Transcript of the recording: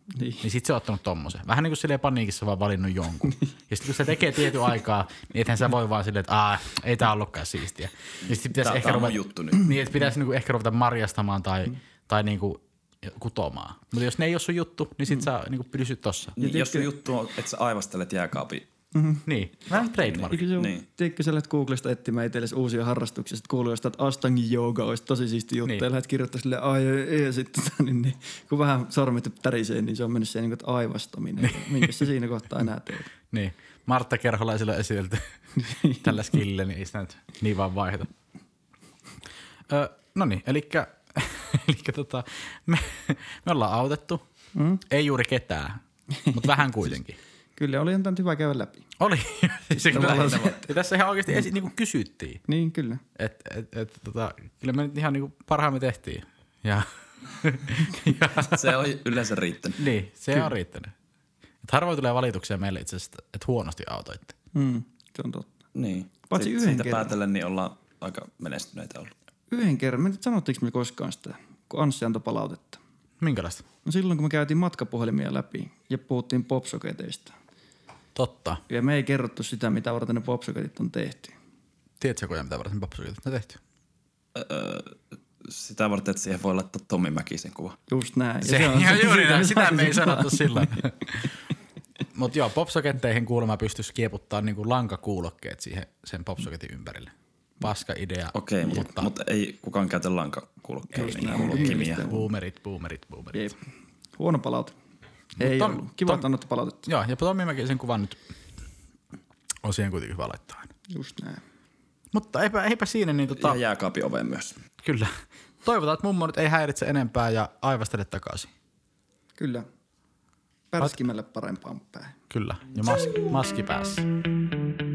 Niin. Niin sit se on ottanut tommosen. Vähän niin kuin silleen paniikissa vaan valinnut jonkun. Niin. ja sitten kun se tekee tietyn aikaa, niin ethän sä voi vaan silleen, että aah, ei tää ollutkaan siistiä. Ja sit pitäisi Tää- ehkä tää on mun ruveta, juttu nyt. Mm. Niin, että pitäisi niinku ehkä ruveta marjastamaan tai, tai niinku kutomaan. Mutta jos ne ei ole sun juttu, niin Mm. sit sä niinku pysyt tossa. Niin, jos sun juttu on, että sä aivastelet jääkaapi, Niin, vähän trademark. Eikö se niin. Niin. Tiedätkö, sä lähdet Googlesta etsimään itsellesi uusia harrastuksia, sit kuuluu jostain, että astangin jooga olisi tosi siisti juttu, Niin. niin. ja lähdet kirjoittamaan sille ai, ai, ai, ja sitten tota, niin, niin, kun vähän sormet tärisee, niin se on mennyt se niin kuin, että aivastaminen. Minkä se siinä kohtaa enää teet? Niin. Martta Kerholaisilla esitelty tällä skille, niin ei sitä nyt niin vaan vaihdeta. Öö, no niin, elikkä, elikkä tota, me, me ollaan autettu. Mm? Ei juuri ketään, mutta vähän kuitenkin. Kyllä, oli tämä nyt hyvä käydä läpi. Oli. Se kyllä, Tavallaan se, tässä ihan oikeasti esi, niin kuin kysyttiin. Niin, kyllä. Et, et, et, tota, kyllä me nyt ihan niin kuin parhaamme tehtiin. Ja, ja se on yleensä riittänyt. niin, se kyllä. on riittänyt. Et harvoin tulee valituksia meille itse asiassa, että huonosti autoitte. Mm, se on totta. Niin. Paitsi Siitä- yhden Siitä kerran. päätellen niin ollaan aika menestyneitä ollut. Yhden kerran, mä en tiedä, sanottiinko me koskaan sitä, kun Anssi antoi palautetta. Minkälaista? No silloin, kun me käytiin matkapuhelimia läpi ja puhuttiin popsoketeista. Totta. Ja me ei kerrottu sitä, mitä varten ne popsoketit on tehty. Tiedätkö koja, mitä varten papsukilit on tehty? Sitä varten, että siihen voi laittaa Tommi Mäkisen kuva. Just näin. Ja Se, se on ihan juuri näin. Sitä me ei se- sanottu silloin. Mutta joo, popsoketteihin kuulemma pystyisi kieputtaa niinku lankakuulokkeet siihen sen popsoketin ympärille. Paska idea. Okei, okay, mutta, mutta, ei kukaan käytä lankakulokkeita. Just näin. Kimiä. Boomerit, boomerit, boomerit. Jep. Huono palaute. Ei Tom- ollut. Kiva, Tom- että annatte palautetta. Joo, ja Tommi Mäkisen sen kuvan nyt on siihen kuitenkin hyvä laittaa aina. Just näin. Mutta eipä, eipä siinä, niin tota, Ja jääkaapin oven myös. kyllä. Toivotaan, että mummo nyt ei häiritse enempää ja aivastele takaisin. Kyllä. Pärskimälle parempaan päin. Kyllä, ja maski, maski päässä.